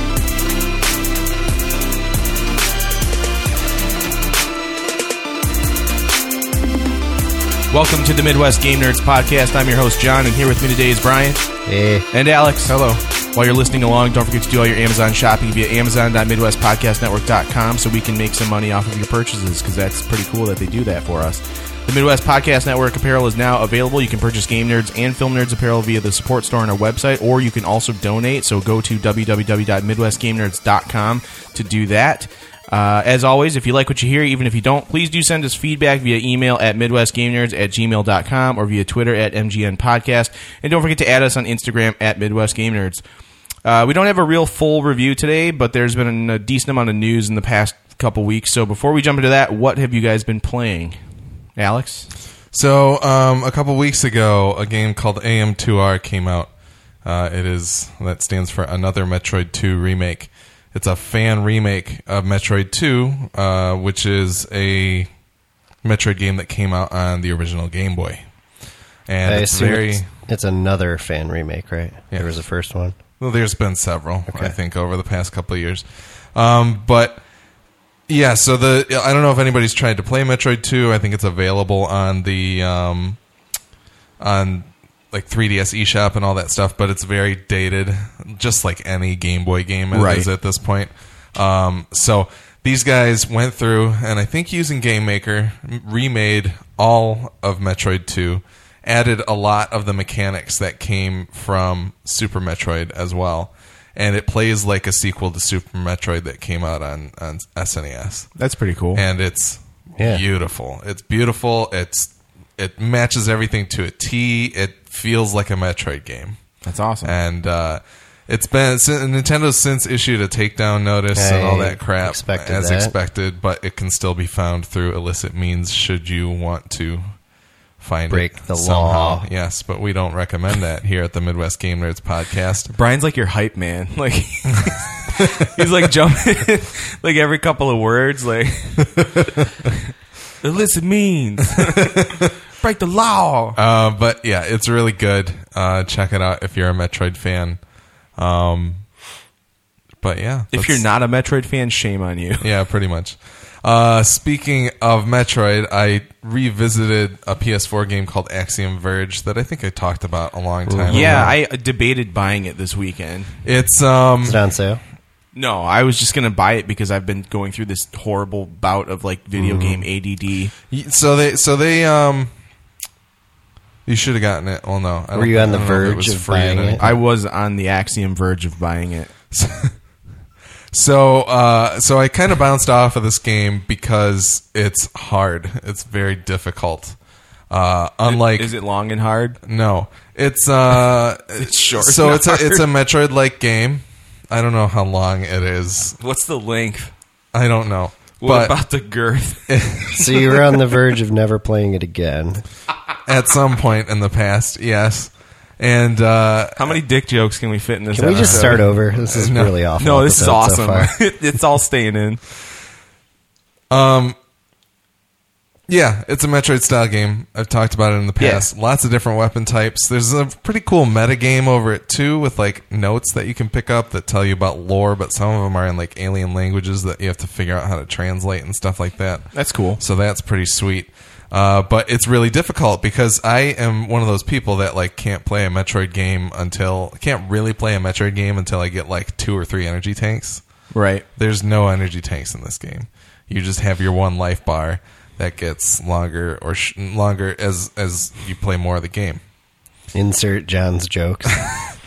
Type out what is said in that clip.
Welcome to the Midwest Game Nerds podcast. I'm your host John, and here with me today is Brian Eh, and Alex. Hello. While you're listening along, don't forget to do all your Amazon shopping via amazon.midwestpodcastnetwork.com so we can make some money off of your purchases because that's pretty cool that they do that for us. The Midwest Podcast Network apparel is now available. You can purchase Game Nerds and Film Nerds apparel via the support store on our website, or you can also donate. So go to www.midwestgamenerds.com to do that. Uh, as always, if you like what you hear, even if you don't, please do send us feedback via email at midwestgamenerds at gmail.com or via Twitter at MGN Podcast. And don't forget to add us on Instagram at Midwest Game Nerds. Uh, we don't have a real full review today, but there's been a decent amount of news in the past couple weeks. So before we jump into that, what have you guys been playing? Alex? So, um, a couple weeks ago, a game called AM2R came out. Uh, it is that stands for another Metroid 2 remake. It's a fan remake of Metroid 2, uh, which is a Metroid game that came out on the original Game Boy. And I it's assume very it's, it's another fan remake, right? Yeah. There was the first one. Well, there's been several, I think, over the past couple of years. Um, but yeah, so the I don't know if anybody's tried to play Metroid Two. I think it's available on the um, on like 3DS eShop and all that stuff, but it's very dated, just like any Game Boy game Right. is at this point. Um, so these guys went through, and I think using Game Maker, m- remade all of Metroid 2, added a lot of the mechanics that came from Super Metroid as well. And it plays like a sequel to Super Metroid that came out on, on E SNES That's pretty cool. and it's Yeah. beautiful. It's beautiful. It's it matches everything to a T. It feels like a Metroid game, That's awesome. and uh, it's been si- Nintendo's since issued a takedown notice and all I that crap expected as that. expected. But it can still be found through illicit means should you want to find Break it the somehow. law. Yes, but we don't recommend that here at the Midwest Game Nerds podcast. Brian's like your hype man. Like he's like jumping like every couple of words like illicit means break the law. Oh, Uh, but yeah, it's really good. Uh, check it out if you're a Metroid fan. Um, but yeah, If you're that's- not a Metroid fan, shame on you. yeah, pretty much. Uh, speaking of Metroid, I revisited a PS4 game called Axiom Verge that I think I talked about a long time. ago. Yeah, I uh, debated buying it this weekend. it's um, Is it on sale? No, I was just gonna buy it because I've been going through this horrible bout of like video Mm-hmm. game ADD. y- so they so they um, you should have gotten it. Well, no, I don't Were you think- on the I don't know if verge of buying and- it? I was on the axiom verge of buying it. So, uh, so I kind of bounced off of this game because it's hard. It's very difficult. Uh, unlike Is it long and hard? no, it's uh, it's short So and it's a hard. it's a Metroid like game. I don't know how long it is. What's the length? I don't know. What but about the girth? So you were on the verge of never playing it again. at some point in the past, yes. And uh, How many dick jokes can we fit in this? Can we just episode? start over? This is No. really awful. No, this is episode so awesome. far. It- it's all staying in. Yeah, it's a Metroid style game. I've talked about it in the Yeah. past. Lots of different weapon types. There's a pretty cool meta game over it too, with like notes that you can pick up that tell you about lore, but some of them are in like alien languages that you have to figure out how to translate and stuff like that. That's cool. So that's pretty sweet. Uh, but it's really difficult because I am one of those people that like can't play a Metroid game until can't really play a Metroid game until I get like two or three energy tanks. Right. There's no energy tanks in this game. You just have your one life bar that gets longer or sh- longer as as you play more of the game. Insert John's jokes.